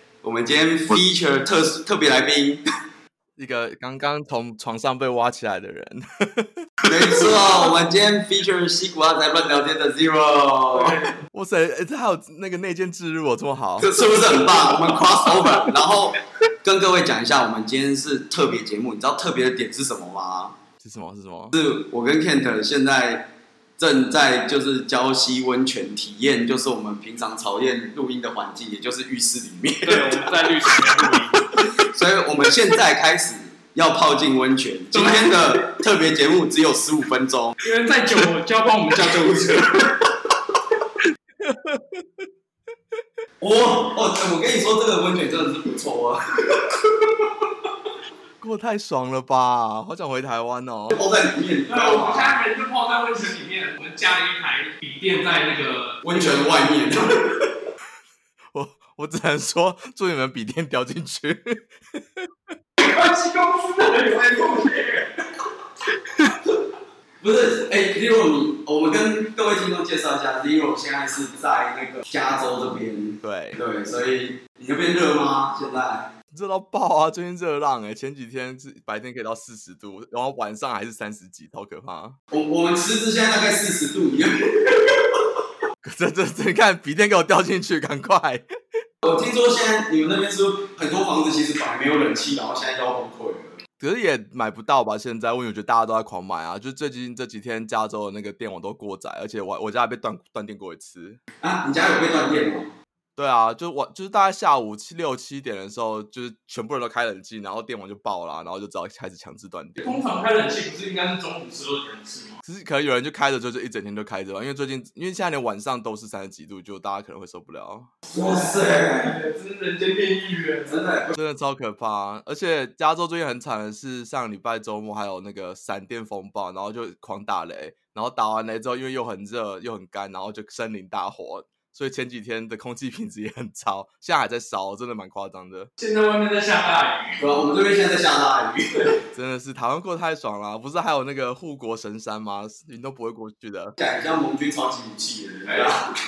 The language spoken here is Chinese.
我们今天 feature 特特别来宾， 一个刚刚从床上被挖起来的人， 没错，我们今天 feature 西谷阿仔乱聊天的 Zero， 哇塞，诶这还有那个内建置入哦，这么好，这是不是很棒？我们 cross over，然后跟各位讲一下，我们今天是特别节目，你知道特别的点是什么吗？是什么？是什么？是我跟 Kent 现在正在就是礁溪温泉体验，就是我们平常朝练录音的环境，也就是浴室里面。对，我们在绿池边录音。所以我们现在开始要泡进温泉。今天的特别节目只有十五分钟，因为再久我就要帮我们叫救护车。 我哦，我跟你说，这个温泉真的是不错啊！过得太爽了吧，好想回台湾哦。 泡在里面，啊你知那道我们现吗？在人就泡在温泉里面，我们架了一台笔电在那 个温泉外面，我我只能说，祝你们笔电掉进去。科技公司的人在录音。不是？哎、z e r o 你，我们跟各位听众介绍一下，Zero 现在是在那个加州这边，对，对，所以你那边热吗？现在？热到爆啊！最近热浪哎、前几天是白天可以到四十度，然后晚上还是三十几，好可 怕。啊我我们池子现在大概四十度，你 这这这，你看笔电给我掉进去，赶快！我听说现在你们那边是不是很多房子其实本来没有冷气，然后现在要崩溃了。可是也买不到吧？现在，因为我觉得大家都在狂买啊，就最近这几天加州的那个电网都过载，而且我我家还被断断电过一次。啊，你家有被断电吗？对啊，就晚就是大概下午七六七点的时候，就是全部人都开冷气，然后电网就爆了啊、然后就只好开始强制断电。通常开冷气不是应该是中午十二点吃吗？其实可能有人就开着就就一整天就开着吧，因为最近因为现在连晚上都是三十几度，就大家可能会受不了，哇塞，真是人间炼狱人。真的，真的超可怕啊、而且加州最近很惨的是上礼拜周末还有那个闪电风暴，然后就狂打雷，然后打完雷之后因为又很热又很干，然后就森林大火，所以前几天的空气品质也很差，现在还在烧，真的蛮夸张的。现在外面在下大雨，对吧、我们这边现在在哎下大雨，真的是台湾过得太爽了、啊不是还有那个护国神山吗？你都不会过去的，讲一下盟军超级武器的，哎对啊，